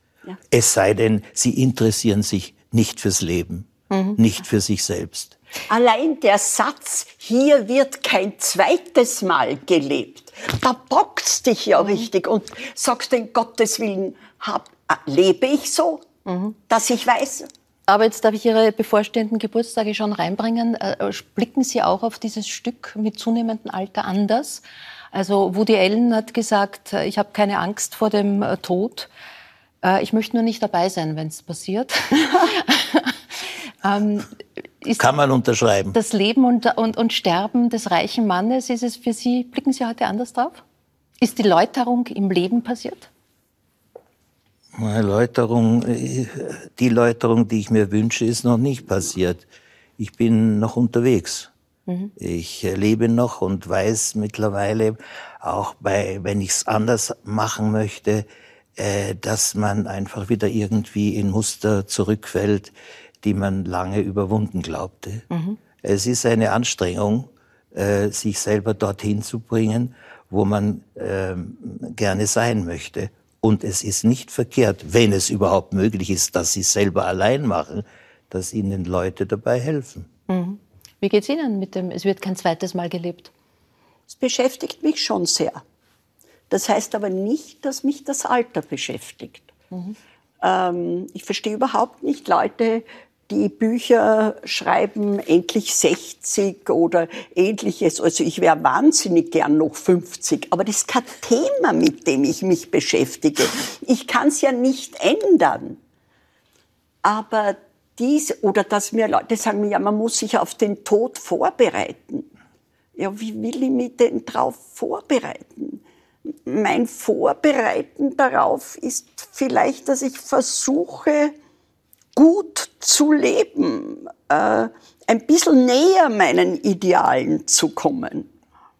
Ja. Es sei denn, sie interessieren sich nicht fürs Leben, mhm. nicht für sich selbst. Allein der Satz, hier wird kein zweites Mal gelebt, da boxt dich ja mhm. richtig und sagst in Gottes Willen, hab, äh, lebe ich so, mhm. dass ich weiß, aber jetzt darf ich Ihre bevorstehenden Geburtstage schon reinbringen. Äh, blicken Sie auch auf dieses Stück mit zunehmendem Alter anders? Also Woody Allen hat gesagt, äh, ich habe keine Angst vor dem äh, Tod. Äh, ich möchte nur nicht dabei sein, wenn es passiert. ähm, Kann man unterschreiben. Das Leben und, und, und Sterben des reichen Mannes, ist es für Sie, blicken Sie heute anders drauf? Ist die Läuterung im Leben passiert? Läuterung, die Läuterung, die ich mir wünsche, ist noch nicht passiert. Ich bin noch unterwegs. Mhm. Ich lebe noch und weiß mittlerweile auch bei, wenn ich es anders machen möchte, äh, dass man einfach wieder irgendwie in Muster zurückfällt, die man lange überwunden glaubte. Mhm. Es ist eine Anstrengung, äh, sich selber dorthin zu bringen, wo man äh, gerne sein möchte. Und es ist nicht verkehrt, wenn es überhaupt möglich ist, dass sie es selber allein machen, dass ihnen Leute dabei helfen. Mhm. Wie geht es Ihnen mit dem, es wird kein zweites Mal gelebt? Es beschäftigt mich schon sehr. Das heißt aber nicht, dass mich das Alter beschäftigt. Mhm. Ähm, ich verstehe überhaupt nicht Leute, die Bücher schreiben, endlich 60 oder ähnliches. Also ich wäre wahnsinnig gern noch 50, aber das ist kein Thema, mit dem ich mich beschäftige. Ich kann es ja nicht ändern. Aber dies oder dass mir Leute sagen, ja, man muss sich auf den Tod vorbereiten. Ja, wie will ich mich denn darauf vorbereiten? Mein Vorbereiten darauf ist vielleicht, dass ich versuche, gut zu leben, äh, ein bisschen näher meinen Idealen zu kommen.